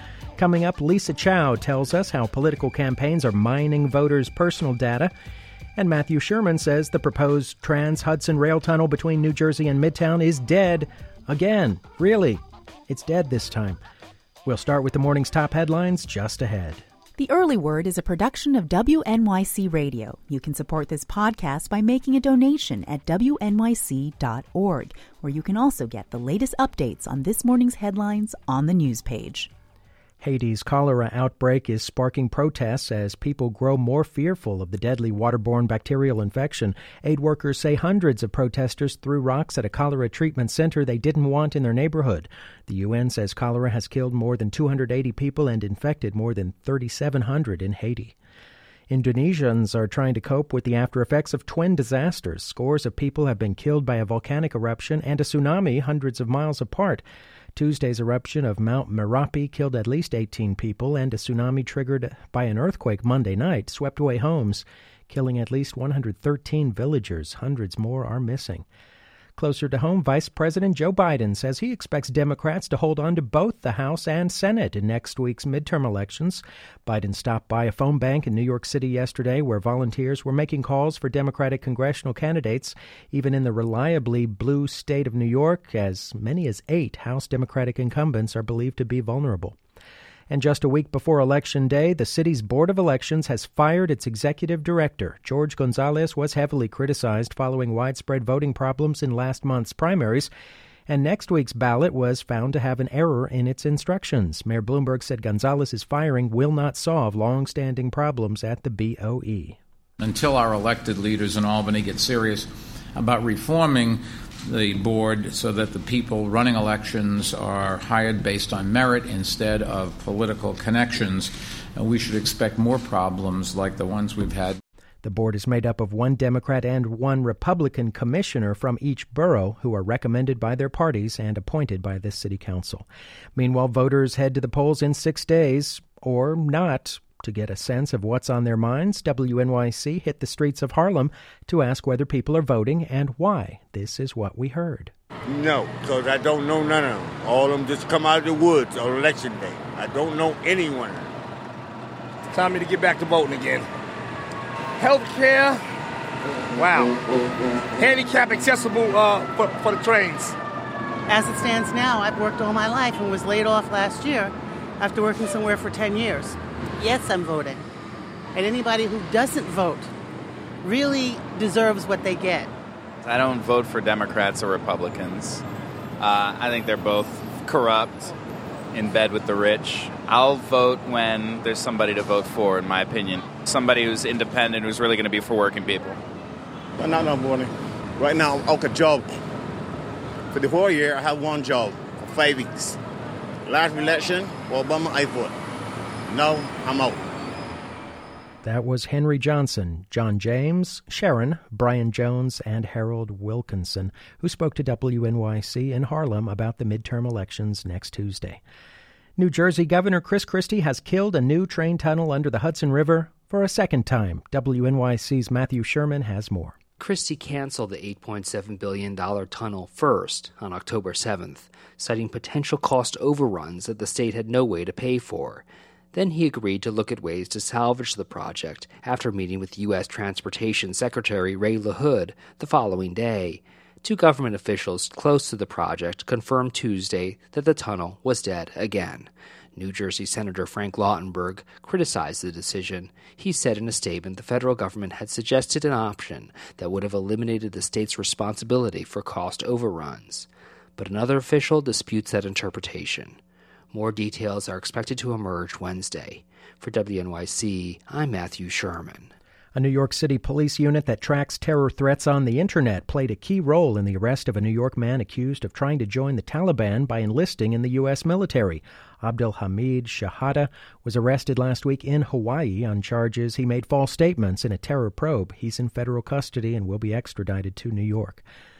Coming up, Lisa Chow tells us how political campaigns are mining voters' personal data. And Matthew Schuerman says the proposed Trans Hudson Rail Tunnel between New Jersey and Midtown is dead again. Really? It's dead this time. We'll start with the morning's top headlines just ahead. The Early Word is a production of WNYC Radio. You can support this podcast by making a donation at WNYC.org, where you can also get the latest updates on this morning's headlines on the news page. Haiti's cholera outbreak is sparking protests as people grow more fearful of the deadly waterborne bacterial infection. Aid workers say hundreds of protesters threw rocks at a cholera treatment center they didn't want in their neighborhood. The UN says cholera has killed more than 280 people and infected more than 3,700 in Haiti. Indonesians are trying to cope with the after effects of twin disasters. Scores of people have been killed by a volcanic eruption and a tsunami hundreds of miles apart. Tuesday's eruption of Mount Merapi killed at least 18 people, and a tsunami triggered by an earthquake Monday night swept away homes, killing at least 113 villagers. Hundreds more are missing. Closer to home, Vice President Joe Biden says he expects Democrats to hold on to both the House and Senate in next week's midterm elections. Biden stopped by a phone bank in New York City yesterday where volunteers were making calls for Democratic congressional candidates, even in the reliably blue state of New York, as many as eight House Democratic incumbents are believed to be vulnerable. And just a week before Election Day, the city's Board of Elections has fired its executive director. George Gonzalez was heavily criticized following widespread voting problems in last month's primaries. And next week's ballot was found to have an error in its instructions. Mayor Bloomberg said Gonzalez's firing will not solve long-standing problems at the BOE. Until our elected leaders in Albany get serious about reforming the board so that the people running elections are hired based on merit instead of political connections. And we should expect more problems like the ones we've had. The board is made up of one Democrat and one Republican commissioner from each borough who are recommended by their parties and appointed by the city council. Meanwhile, voters head to the polls in six days, or not, to get a sense of what's on their minds, WNYC hit the streets of Harlem to ask whether people are voting and why. This is what we heard. No, because I don't know none of them. All of them just come out of the woods on election day. I don't know anyone. Time to get back to voting again. Health care. Wow. Handicap accessible uh, for, for the trains. As it stands now, I've worked all my life and was laid off last year after working somewhere for 10 years. Yes, I'm voting. And anybody who doesn't vote really deserves what they get. I don't vote for Democrats or Republicans. Uh, I think they're both corrupt, in bed with the rich. I'll vote when there's somebody to vote for, in my opinion. Somebody who's independent, who's really going to be for working people. I'm not voting. Right now, I'm a job. For the whole year, I have one job for five weeks. Last election, Obama, I vote. No, I'm out. That was Henry Johnson, John James, Sharon, Brian Jones, and Harold Wilkinson, who spoke to WNYC in Harlem about the midterm elections next Tuesday. New Jersey Governor Chris Christie has killed a new train tunnel under the Hudson River for a second time. WNYC's Matthew Schuerman has more. Christie canceled the $8.7 billion tunnel first on October 7th, citing potential cost overruns that the state had no way to pay for. Then he agreed to look at ways to salvage the project after meeting with U.S. Transportation Secretary Ray LaHood the following day. Two government officials close to the project confirmed Tuesday that the tunnel was dead again. New Jersey Senator Frank Lautenberg criticized the decision. He said in a statement the federal government had suggested an option that would have eliminated the state's responsibility for cost overruns. But another official disputes that interpretation. More details are expected to emerge Wednesday. For WNYC, I'm Matthew Schuerman. A New York City police unit that tracks terror threats on the internet played a key role in the arrest of a New York man accused of trying to join the Taliban by enlisting in the U.S. military. Abdul Hamid Shehadeh was arrested last week in Hawaii on charges he made false statements in a terror probe. He's in federal custody and will be extradited to New York.